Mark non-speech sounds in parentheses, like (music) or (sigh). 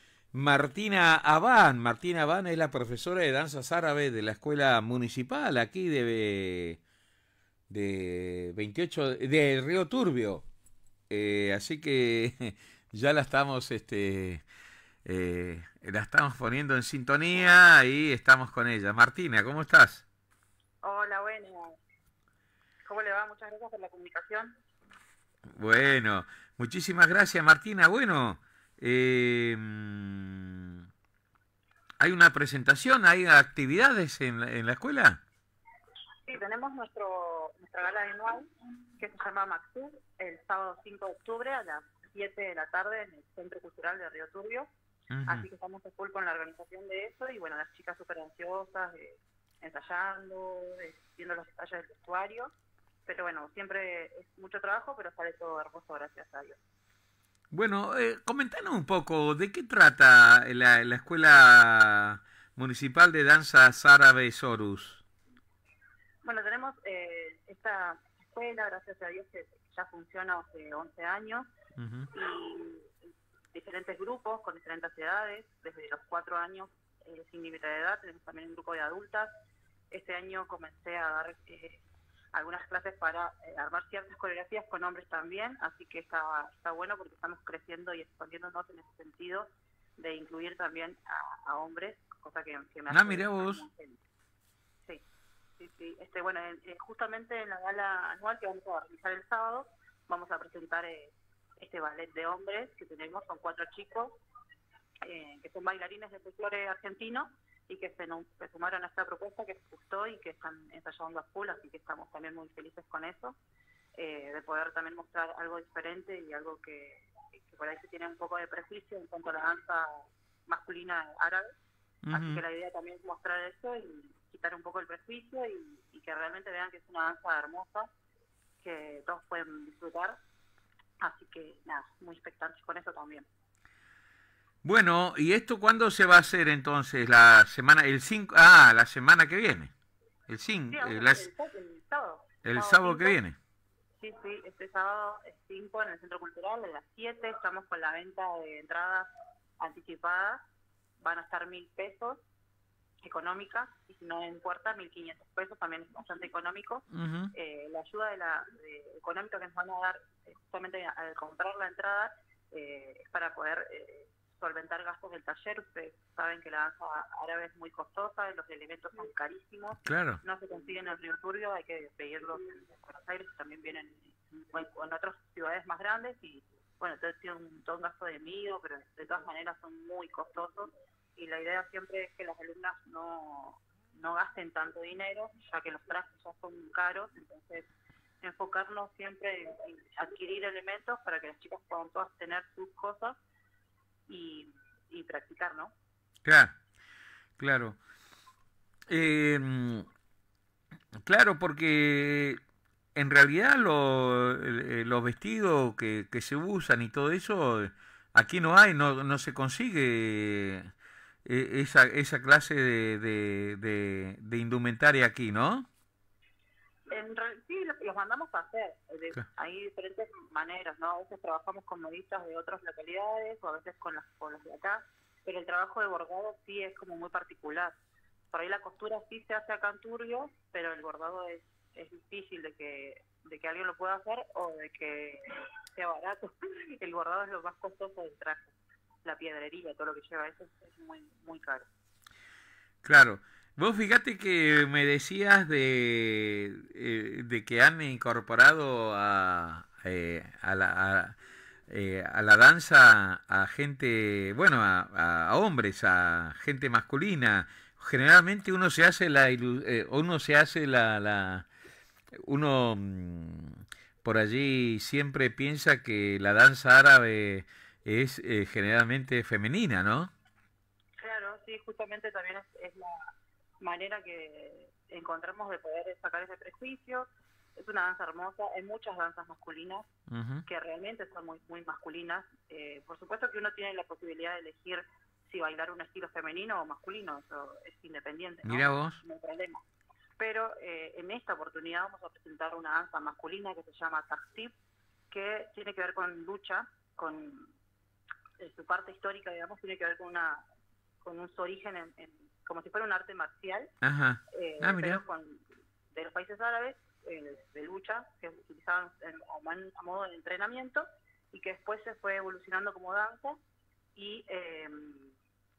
Martina Abán. Martina Abán es la profesora de danzas árabes de la escuela municipal aquí de, de 28 de Río Turbio. Eh, así que (laughs) ya la estamos este eh, la estamos poniendo en sintonía y estamos con ella. Martina, ¿cómo estás? Hola, bueno. ¿Cómo le va? Muchas gracias por la comunicación. Bueno, muchísimas gracias Martina. Bueno, eh, ¿hay una presentación? ¿Hay actividades en la, en la escuela? Sí, tenemos nuestro, nuestra gala anual que se llama Maxur el sábado 5 de octubre a las 7 de la tarde en el Centro Cultural de Río Turbio. Así que estamos a full con la organización de eso y bueno, las chicas súper ansiosas, eh, ensayando, eh, viendo los detalles del vestuario pero bueno, siempre es mucho trabajo, pero sale todo hermoso, gracias a Dios. Bueno, eh, comentanos un poco, ¿de qué trata la, la Escuela Municipal de Danzas Árabes Horus? Bueno, tenemos eh, esta escuela, gracias a Dios, que ya funciona hace 11 años, y diferentes grupos con diferentes edades, desde los 4 años eh, sin límite de edad, tenemos también un grupo de adultas. Este año comencé a dar eh, algunas clases para eh, armar ciertas coreografías con hombres también, así que está, está bueno porque estamos creciendo y expandiéndonos en ese sentido de incluir también a, hombres, cosa que, me hace... Ah, mira vos. Sí, sí, sí. Este, bueno, justamente en la gala anual que vamos a realizar el sábado, vamos a presentar eh, este ballet de hombres que tenemos, son cuatro chicos, eh, que son bailarines de folclore argentino, y que se, sumaron a esta propuesta que les gustó y que están ensayando a full, así que estamos también muy felices con eso, eh, de poder también mostrar algo diferente y algo que, por ahí se tiene un poco de prejuicio en cuanto a la danza masculina árabe. Así que la idea también es mostrar eso y quitar un poco el prejuicio y, y que realmente vean que es una danza hermosa, que todos pueden disfrutar. Así que nada, muy expectantes con eso también. Bueno, ¿y esto cuándo se va a hacer entonces? La semana, el 5, ah, la semana que viene. El 5, eh, el, sábado. El sábado, que viene. Sí, sí, este sábado es 5 en el Centro Cultural, a las 7 estamos con la venta de entradas anticipadas, van a estar mil pesos económicas y si no en puerta 1.500 pesos, también es bastante económico. eh, la ayuda de la económica que nos van a dar eh, justamente al comprar la entrada eh, es para poder eh, solventar gastos del taller. Ustedes saben que la danza árabe es muy costosa, los elementos son carísimos. Claro. No se consiguen en el Río Turbio, hay que pedirlos en Buenos Aires, también vienen en, otras ciudades más grandes y bueno, entonces tiene un, todo un gasto de envío, pero de todas maneras son muy costosos y la idea siempre es que las alumnas no, no gasten tanto dinero, ya que los trajes ya son caros, entonces enfocarnos siempre en adquirir elementos para que las chicas puedan todas tener sus cosas y, practicar, ¿no? Claro, claro. Em, claro, porque en realidad eh, los vestidos que, que, se usan y todo eso, aquí no hay, no, no se consigue eh, esa, esa clase de, de, de, indumentaria aquí, ¿no? En, los mandamos a hacer. Hay diferentes maneras, ¿no? A veces trabajamos con modistas de otras localidades o a veces con las, con las de acá, pero el trabajo de bordado sí es como muy particular. Por ahí la costura sí se hace acá en Turbio, pero el bordado es, es difícil de que, de que alguien lo pueda hacer o de que sea barato. (laughs) El bordado es lo más costoso del traje. La piedrería, todo lo que lleva eso es muy, muy caro. Claro. Vos fíjate que me decías de, eh, de que han incorporado a, eh, a, la, eh, a, la danza a gente, bueno, a, hombres, a gente masculina. Generalmente uno se hace la, uno se hace la, la uno mm, por allí siempre piensa que la danza árabe es generalmente femenina, ¿no? Claro, sí, justamente también es la manera que encontramos de poder sacar ese prejuicio. Es una danza hermosa, hay muchas danzas masculinas que realmente son muy muy masculinas. Eh, por supuesto que uno tiene la posibilidad de elegir si bailar un estilo femenino o masculino, eso es independiente. ¿no? Mira vos. No hay problema. Pero eh, en esta oportunidad vamos a presentar una danza masculina que se llama Taktib, que tiene que ver con lucha, con eh, su parte histórica, digamos, tiene que ver con una con su origen en, como si fuera un arte marcial, Ajá. eh, Ah, pero con, de los países árabes, eh, de lucha, que utilizaban en- a modo de entrenamiento y que después se fue evolucionando como danza y eh,